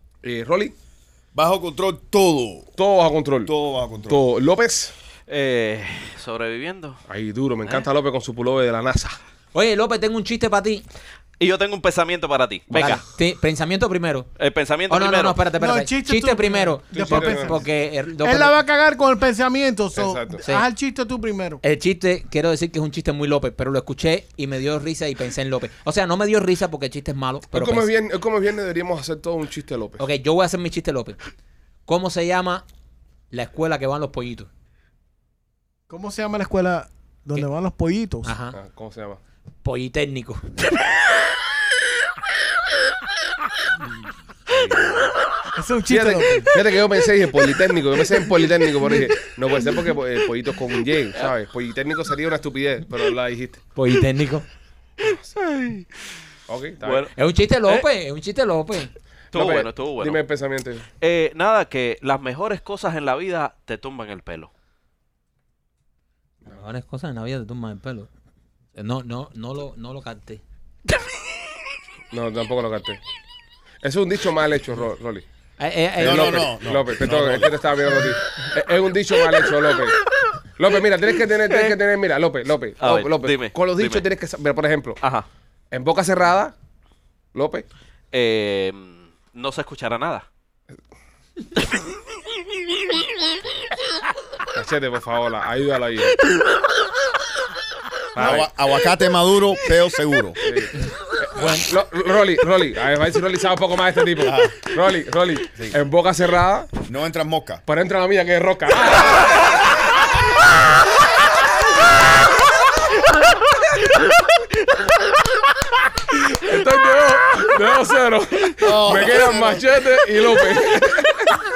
Eh, Rolly, Bajo control todo. todo bajo control. Todo bajo control. Todo. López, Eh, sobreviviendo. ahí duro, me Eh. encanta López con su pullover de la NASA. Oye, López, tengo un chiste para ti. Y yo tengo un pensamiento para ti. Venga. Vale, te- pensamiento primero. El pensamiento Oh, no, no, primero. no, espérate, espérate. No, el chiste chiste tú- primero. Después Sí, sí, pensamos. Porque el, Él la va a cagar con el pensamiento. So, Exacto. Haz Sí. Eh. el chiste tú primero. el chiste, quiero decir que es un chiste muy López, pero lo escuché y me dio risa y pensé en López. O sea, no me dio risa porque el chiste es malo, pero Hoy pues- Ah. como, es pensé- viernes, hoy como es viernes deberíamos hacer todo un chiste López. Ok, yo voy a hacer mi chiste López. ¿Cómo se llama la escuela que van los pollitos? ¿Cómo se llama la escuela donde ¿Qué? van los pollitos? Ajá, Ah, ¿Cómo se llama? politécnico. Ese es un chiste. Fíjate, loco. fíjate que yo pensé, dije, politécnico. Yo pensé en politécnico, pero dije, no puede ser porque eh, pollito es con un Y, ¿sabes? Politécnico sería una estupidez, pero la dijiste. Politécnico. Ok, está Bueno, bien. Es un chiste López, es un chiste López. estuvo López, bueno, estuvo bueno. Dime el pensamiento. Eh, nada, que las mejores cosas en la vida te tumban el pelo. Las mejores cosas en la vida te tumban el pelo. No, no, no lo, no lo canté. No, tampoco lo canté. Eso es un dicho mal hecho, Ro- Rolly. Eh, eh, eh, Eh, No, no, López, no, no. López, No, perdón, no, es que te estaba mirando a ti. Es, es un dicho mal hecho, López. López, mira, tienes que tener, tienes que tener, mira, López, López, A ver, López, López, dime, con los dichos dime. tienes que, sa- mira, por ejemplo, Ajá. en boca cerrada, López, Eh, no se escuchará nada. cachete, por favor, la- ayúdala ahí. Agua- aguacate maduro, peo seguro. Lo- Rolly, Rolly, a ver, a ver si Rolly sabe un poco más de este tipo. Rolly, Rolly, en boca cerrada, No entran moscas. pero entra la mía que es roca. Estoy de 2 cero. Me quedan Machete y López.